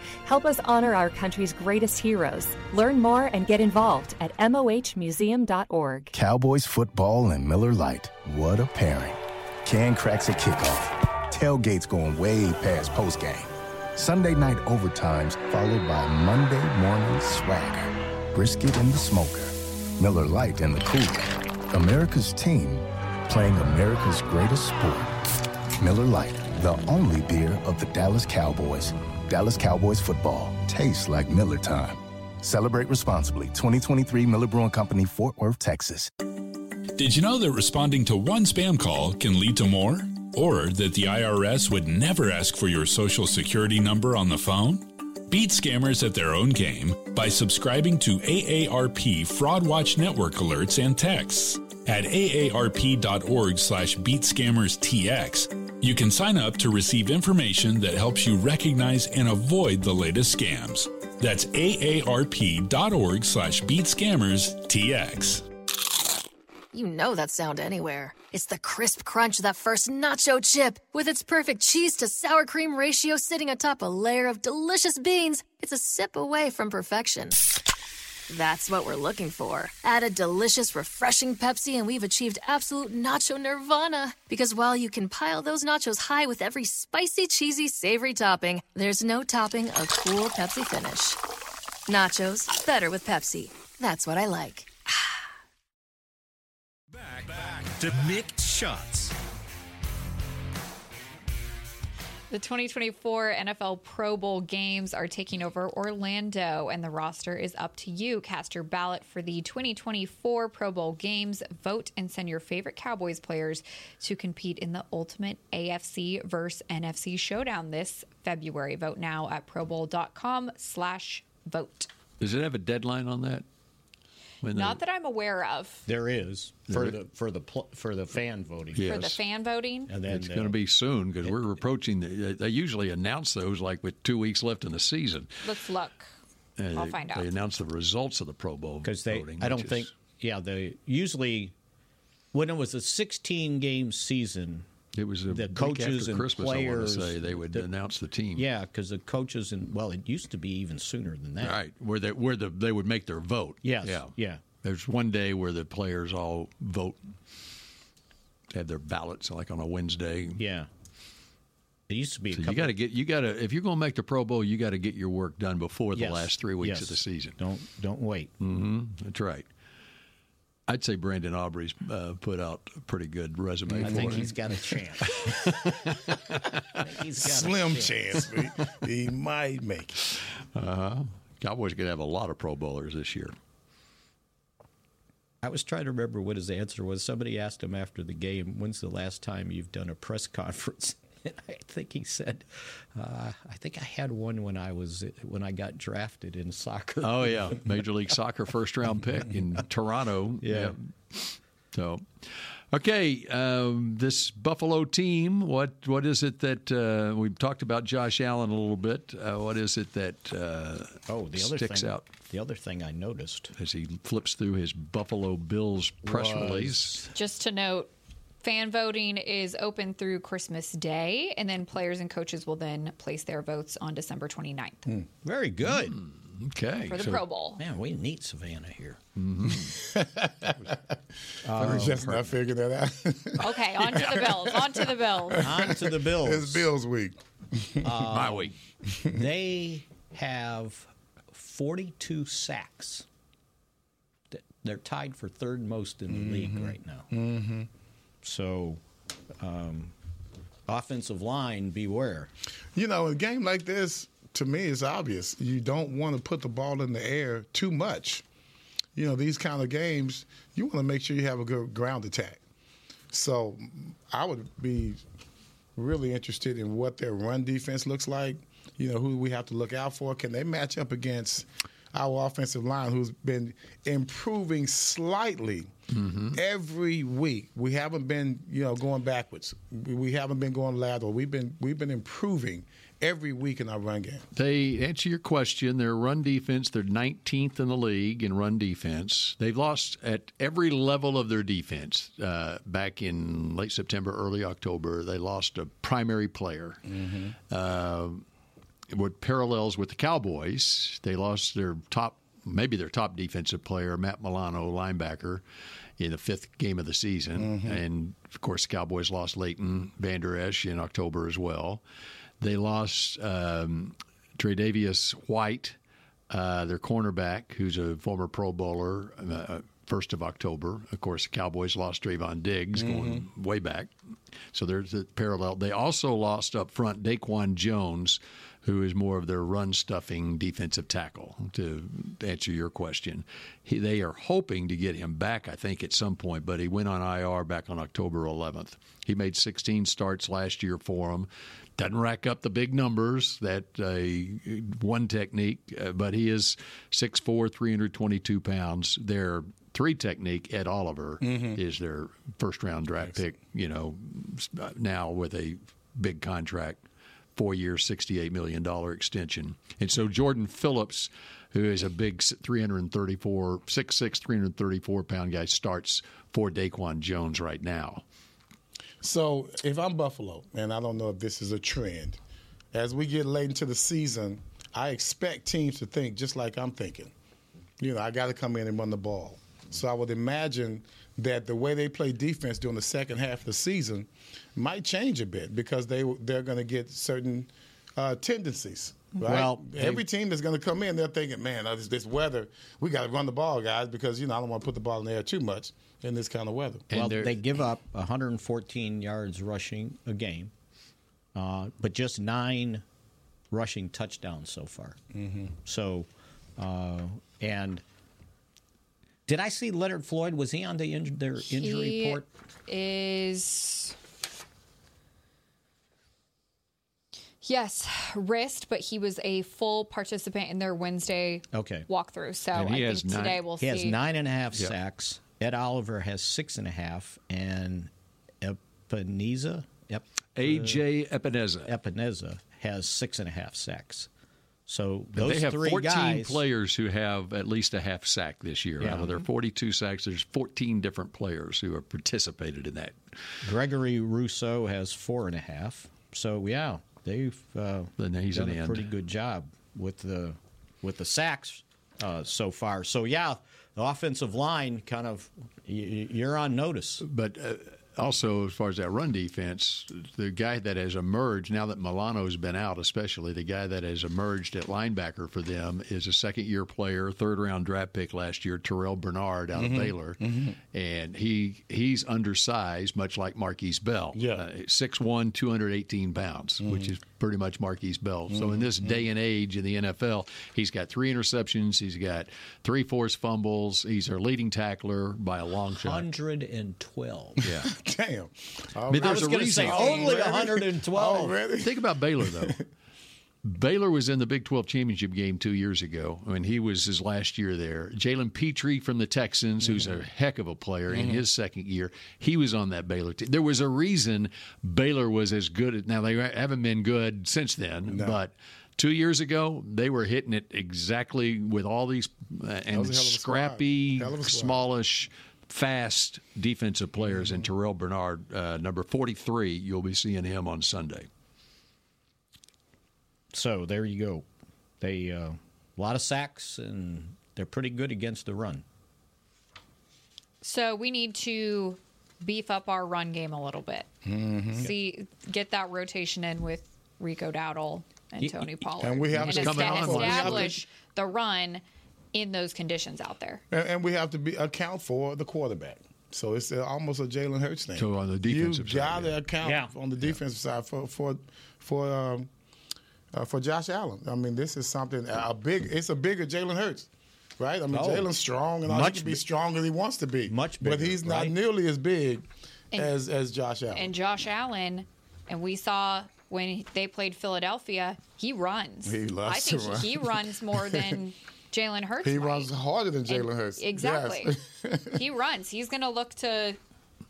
Help us honor our country's greatest heroes. Learn more and get involved at mohmuseum.org. Cowboys football and Miller Lite. What a pairing. Can cracks at kickoff. Tailgates going way past postgame. Sunday night overtimes followed by Monday morning swagger. Brisket in the smoker. Miller Lite in the cooler. America's team playing America's greatest sport. Miller Lite, the only beer of the Dallas Cowboys. Dallas Cowboys football tastes like Miller time. Celebrate responsibly. 2023 Miller Brewing Company, Fort Worth, Texas. Did you know that responding to one spam call can lead to more? Or that the IRS would never ask for your social security number on the phone? Beat scammers at their own game by subscribing to AARP Fraud Watch Network alerts and texts. At aarp.org slash beatscammerstx, you can sign up to receive information that helps you recognize and avoid the latest scams. That's aarp.org slash beatscammerstx. You know that sound anywhere. It's the crisp crunch of that first nacho chip. With its perfect cheese to sour cream ratio sitting atop a layer of delicious beans, it's a sip away from perfection. That's what we're looking for. Add a delicious, refreshing Pepsi, and we've achieved absolute nacho nirvana. Because while you can pile those nachos high with every spicy, cheesy, savory topping, there's no topping a cool Pepsi finish. Nachos, better with Pepsi. That's what I like. to mixed shots. The 2024 NFL Pro Bowl games are taking over Orlando, and the roster is up to you. Cast your ballot for the 2024 Pro Bowl games. Vote and send your favorite Cowboys players to compete in the ultimate AFC versus NFC showdown this February. Vote now at probowl.com/slash vote. Does it have a deadline on that? mean, Not that I'm aware of There is for Yeah. the for the pl- for the fan voting. for the fan voting. And then it's the- going to be soon because we're approaching. The, they- they usually announce those like with two weeks left in the season. Let's look. And I'll they, find They out. announce the results of the Pro Bowl because they. voting. I which don't is- think. Yeah, they usually when it was a 16 game season. It was a the week coaches after and Christmas, I want to players. say they would announce the team. Yeah, because the coaches and well, it used to be even sooner than that. Right, where they where the they would make their vote. Yes, Yeah. yeah. There's one day where the players all vote, have their ballots like on a Wednesday. Yeah. It used to be. A So you couple- got to get you got to if you're going to make the Pro Bowl, you got to get your work done before the Yes, last three weeks yes. of the season. Don't don't wait. hmm That's right. I'd say Brandon Aubrey's uh, put out a pretty good resume. I for think it. he's got a chance. He's got a Slim chance. but he, he might make it. Uh-huh. Cowboys going to have a lot of Pro Bowlers this year. I was trying to remember what his answer was. Somebody asked him after the game, "When's the last time you've done a press conference?" And I think he said, uh, "I think I had one when I was when I got drafted in soccer." Oh yeah, Major League Soccer first round pick in Toronto. Yeah. So, okay, um, this Buffalo team. What what is it that uh, we've talked about Josh Allen a little bit? Uh, what is it that uh, oh the other sticks thing, out The other thing I noticed as he flips through his Buffalo Bills press Was- release? Just to note, fan voting is open through Christmas Day, and then players and coaches will then place their votes on December 29th Hmm. very good Hmm. Okay, for the Pro Bowl. Man, we need Savannah here. Hmm. I was just not figuring that out. Okay, on to the Bills. On to the Bills. On to the Bills. It's Bills week. My week. they have 42 sacks. Th- They're tied for third most in the league right now. Mm-hmm. So, um, offensive line, beware. You know, in a game like this, to me, it's obvious. You don't want to put the ball in the air too much. You know, these kind of games, you want to make sure you have a good ground attack. So I would be really interested in what their run defense looks like. You know, who we have to look out for. Can they match up against our offensive line, who's been improving slightly every week? We haven't been, you know, going backwards. We, we haven't been going lateral. We've been we've been improving every week in our run game. They answer your question. Their run defense, they're 19th in the league in run defense. They've lost at every level of their defense. Uh, back in late September, early October, they lost a primary player. Uh, what parallels with the Cowboys, they lost their top, maybe their top defensive player, Matt Milano, linebacker, in the fifth game of the season. And of course, the Cowboys lost Leighton Vander Esch in October as well. They lost um, Tre'Davious White, uh, their cornerback, who's a former Pro Bowler, uh, first of October. Of course, the Cowboys lost Trayvon Diggs going way back. So there's a parallel. They also lost up front Daquan Jones, who is more of their run stuffing defensive tackle, to answer your question. He, they are hoping to get him back, I think, at some point, but he went on IR back on October 11th. He made 16 starts last year for him. Doesn't rack up the big numbers, that uh, one technique, uh, but he is 6'4, 322 pounds. Their three technique, Ed Oliver, is their first round draft pick, you know, s- now with a big contract four year, $68 million extension. And so Jordan Phillips, who is a big 334, 6'6, 334 pound guy, starts for Daquan Jones right now. So if I'm Buffalo, and I don't know if this is a trend, as we get late into the season, I expect teams to think just like I'm thinking. You know, I got to come in and run the ball. So I would imagine that the way they play defense during the second half of the season might change a bit because they they're going to get certain uh, tendencies. Right? Well, every team that's going to come in, they're thinking, man, this, this weather, we got to run the ball, guys, because you know I don't want to put the ball in the air too much in this kind of weather. well, they give up 114 yards rushing a game, uh, but just nine rushing touchdowns so far. Mm-hmm. So, uh, and did I see Leonard Floyd? Was he on the inj- their injury He report? is Yes, wrist, but he was a full participant in their Wednesday Okay. walkthrough. So I think today we'll he has see. nine and a half Yeah. sacks. Ed Oliver has six and a half, and Epineza, Ep, AJ Epineza, Epineza has six and a half sacks. So But those they have three 14 guys, players who have at least a half sack this year. Yeah. Mm-hmm. Out of their 42 sacks, there's 14 different players who have participated in that. Gregory Rousseau has four and a half. So yeah, they've uh, he's done an a end. pretty good job with the with the sacks uh, so far. So yeah, the offensive line kind of y- you're on notice. But uh, also, as far as that run defense, the guy that has emerged now that Milano's been out, especially the guy that has emerged at linebacker for them is a second-year player, third-round draft pick last year, Terrell Bernard out Mhm. of Baylor, and he he's undersized, much like Marquise Bell. Yeah, uh, 6'1", 218 pounds, which is pretty much Marquise Bell. So in this day and age in the NFL, he's got three interceptions, he's got three forced fumbles, he's their leading tackler by a long shot. Hundred and twelve. Yeah. Damn. I mean, there's a reason. Oh, Think about Baylor though. Baylor was in the Big 12 championship game two years ago. I mean, he was his last year there. Jalen Petrie from the Texans, who's a heck of a player in Mm-hmm. Mhm. his second year, he was on that Baylor team. There was a reason Baylor was as good. At, now, they haven't been good since then, but two years ago, they were hitting it exactly with all these uh, hell of and a squad. scrappy, Hell of a squad. smallish, fast defensive players. Mm-hmm. And Terrell Bernard, uh, number 43, you'll be seeing him on Sunday. So there you go. They uh, a lot of sacks and they're pretty good against the run. so we need to beef up our run game a little bit. Mm-hmm. See, get that rotation in with Rico Dowdle and Y- Tony y- Pollard, and we have to esta- come out and- establish the run in those conditions out there. And, and we have to be account for the quarterback. So it's uh, almost a Jalen Hurts thing. So on the defensive you side, got to yeah. account Yeah. on the defensive side for for for um, uh, for Josh Allen. I mean, this is something a big. It's a bigger Jalen Hurts, right? I mean, Oh. Jalen's strong and all. he Much can be bi- strong as he wants to be. Much but bigger, he's not right? nearly as big And- as as Josh Allen. And Josh Allen, and we saw when they played Philadelphia, he runs. He loves I think to run. he runs more than Jalen Hurts. he might. runs harder than And- Jalen Hurts. Yes. Exactly. he runs. He's going to look to